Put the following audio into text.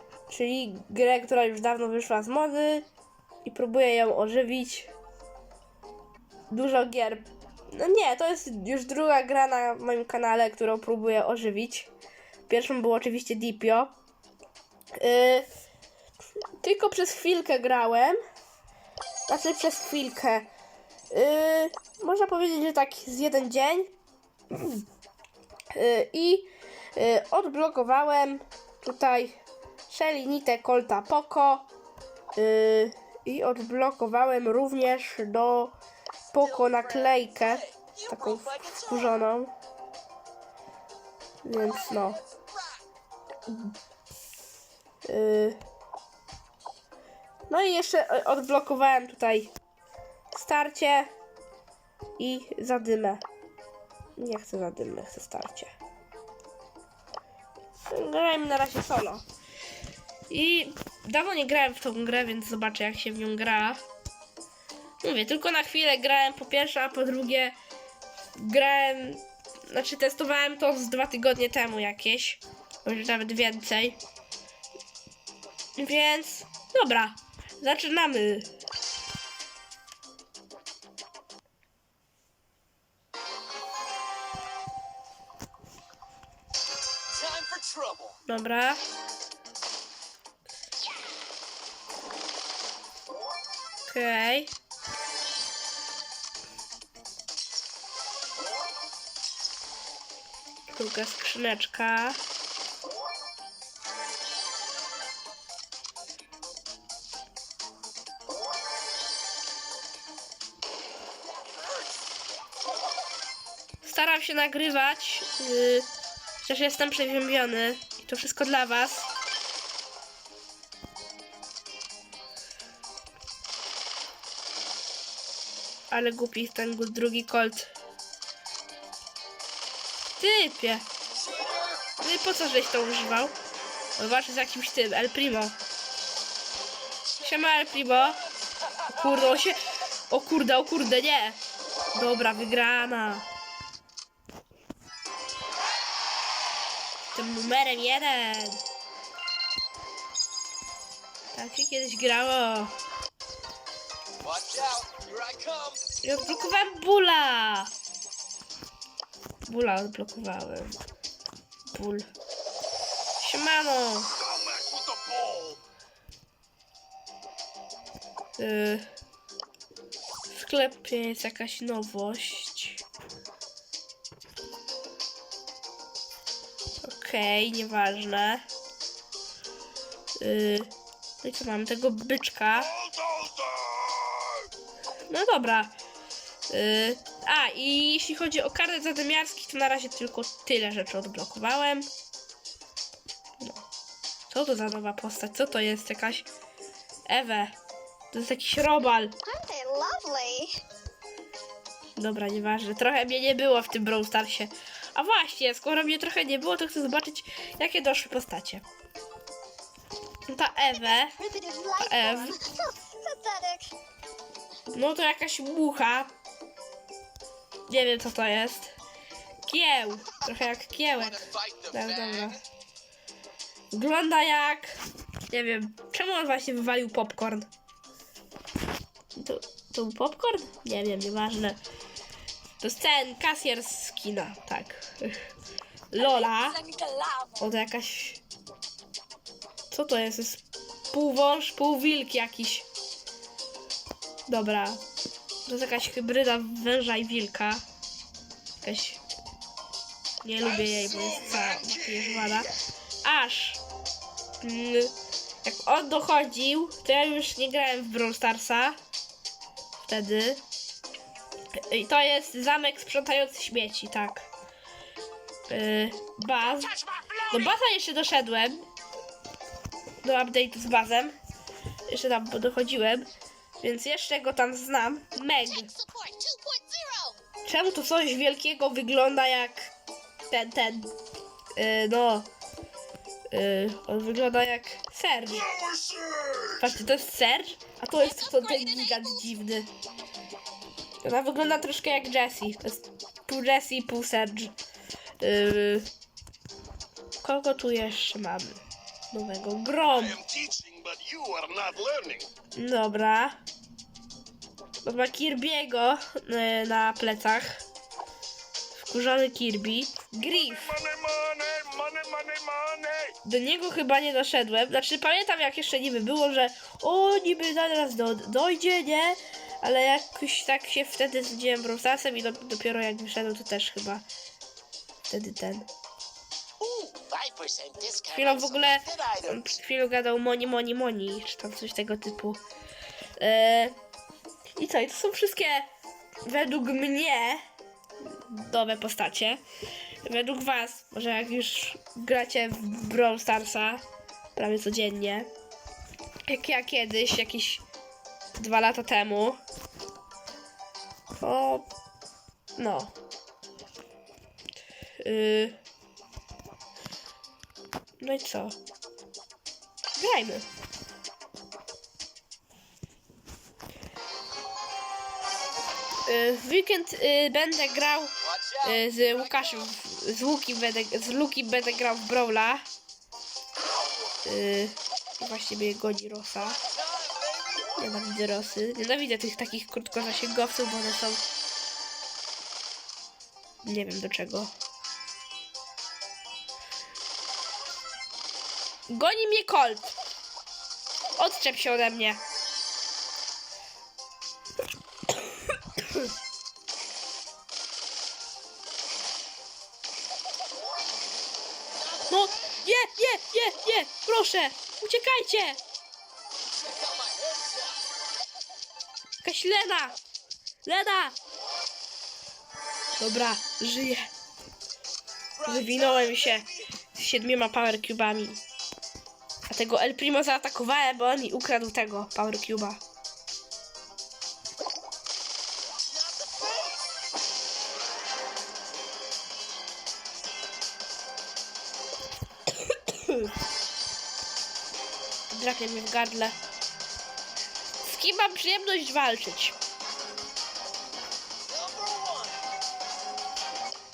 czyli grę, która już dawno wyszła z mody i próbuję ją ożywić. Dużo gier. No nie, to jest już druga gra na moim kanale, którą próbuję ożywić. Pierwszą był oczywiście Dipio. Yy, tylko przez chwilkę grałem. Znaczy przez chwilkę. Yy, można powiedzieć, że tak z jeden dzień. I yy, odblokowałem tutaj Shelly Colta Poco. Yy, I odblokowałem również do Poco naklejkę. Taką wkurzoną. Więc no. Yy. No i jeszcze odblokowałem tutaj starcie i zadymę. Nie chcę zadymę, chcę starcie. Grajmy na razie solo. I dawno nie grałem w tą grę, więc zobaczę jak się w nią gra. Mówię, tylko na chwilę grałem po pierwsze, a po drugie grałem, znaczy testowałem to z dwa tygodnie temu jakieś, może nawet więcej. Więc dobra, zaczynamy. Dobra. Okej. Druga skrzyneczka. Staram się nagrywać, yy, chociaż jestem przeziębiony to wszystko dla was. Ale głupi ten drugi kolt. Typie. No i po co żeś to używał? Zobacz z jakimś tym, El Primo. Siema El Primo. O kurde, o się... O kurde, o kurde, nie. Dobra, wygrana. Tym numerem jeden. Tak się kiedyś grało. I odblokowałem bula. Bula odblokowałem. Ból. Siemano. Don't mess with the ball. Y, w sklepie jest jakaś nowość. Okej, nieważne. Y, no i co mamy? Tego byczka. No dobra. Y, a, i jeśli chodzi o kartę zadymiarskich, to na razie tylko tyle rzeczy odblokowałem. No. Co to za nowa postać? Co to jest? Jakaś... Ewe. To jest jakiś robal. Dobra, nieważne. Trochę mnie nie było w tym Brawl Starsie. A właśnie, skoro mnie trochę nie było, to chcę zobaczyć, jakie doszły postacie. Ta Ewe, Really did like Ew. no to jakaś mucha. Nie wiem, co to jest. Kieł. Trochę jak kiełek. Tak, dobra. Wygląda jak... Nie wiem, czemu on właśnie wywalił popcorn? To, to był popcorn? Nie wiem, nieważne. To ten kasjer z kina, tak. Lola. O, to jakaś... Co to jest? Jest pół wąż, pół wilk jakiś. Dobra. To jest jakaś hybryda węża i wilka. Jakaś... Nie lubię jej, bo jest cała. Aż... Mm, jak on dochodził, to ja już nie grałem w Brawl Starsa. Wtedy. I to jest zamek sprzątający śmieci, tak. Yy, baz. Do baza jeszcze doszedłem. Do update'u z bazem. Jeszcze tam dochodziłem. Więc jeszcze go tam znam. Meg. Support 2.0. Czemu to coś wielkiego wygląda jak ten, ten. Yy, no. Yy, on wygląda jak Serge. Patrzcie, to jest Serge, a to jest to ten gigant dziwny. Ona wygląda troszkę jak Jessie. To jest pół Jessie, pół Serge. Yy, kogo tu jeszcze mamy? Nowego. Grom. Dobra. Ma Kirby'ego e, na plecach. Wkurzony Kirby. Griff. Do niego chyba nie doszedłem. Znaczy pamiętam jak jeszcze niby było, że o niby zaraz do, dojdzie, nie? Ale jakoś tak się wtedy zdziwiłem Browsasem i do, dopiero jak wyszedłem to też chyba wtedy ten. Ooh, 5% discount. Chwilą w ogóle przed chwilą gadał moni, moni, moni, czy tam coś tego typu. E, I co? I to są wszystkie według mnie nowe postacie. Według was, może jak już gracie w Brawl Starsa prawie codziennie, jak ja kiedyś, jakieś dwa lata temu, to no. Yy, no i co? Grajmy. Y, W weekend y, będę grał y, z Łukaszem, z Łukim będę, z Lukim będę grał w Brawla. Y, i właśnie mnie goni Rosa. Nienawidzę Rosy. Nienawidzę tych takich krótkozasięgowców, bo one są... Nie wiem do czego. Goni mnie Colt. Odczep się ode mnie. No, nie, nie, nie, nie, proszę, uciekajcie. Jakaś Lena. Lena. Dobra, żyję. Wywinąłem się z siedmioma power cubami. A tego El Primo zaatakowałem, bo on mi ukradł tego power cuba. Draknie mnie w gardle. Kim mam przyjemność walczyć?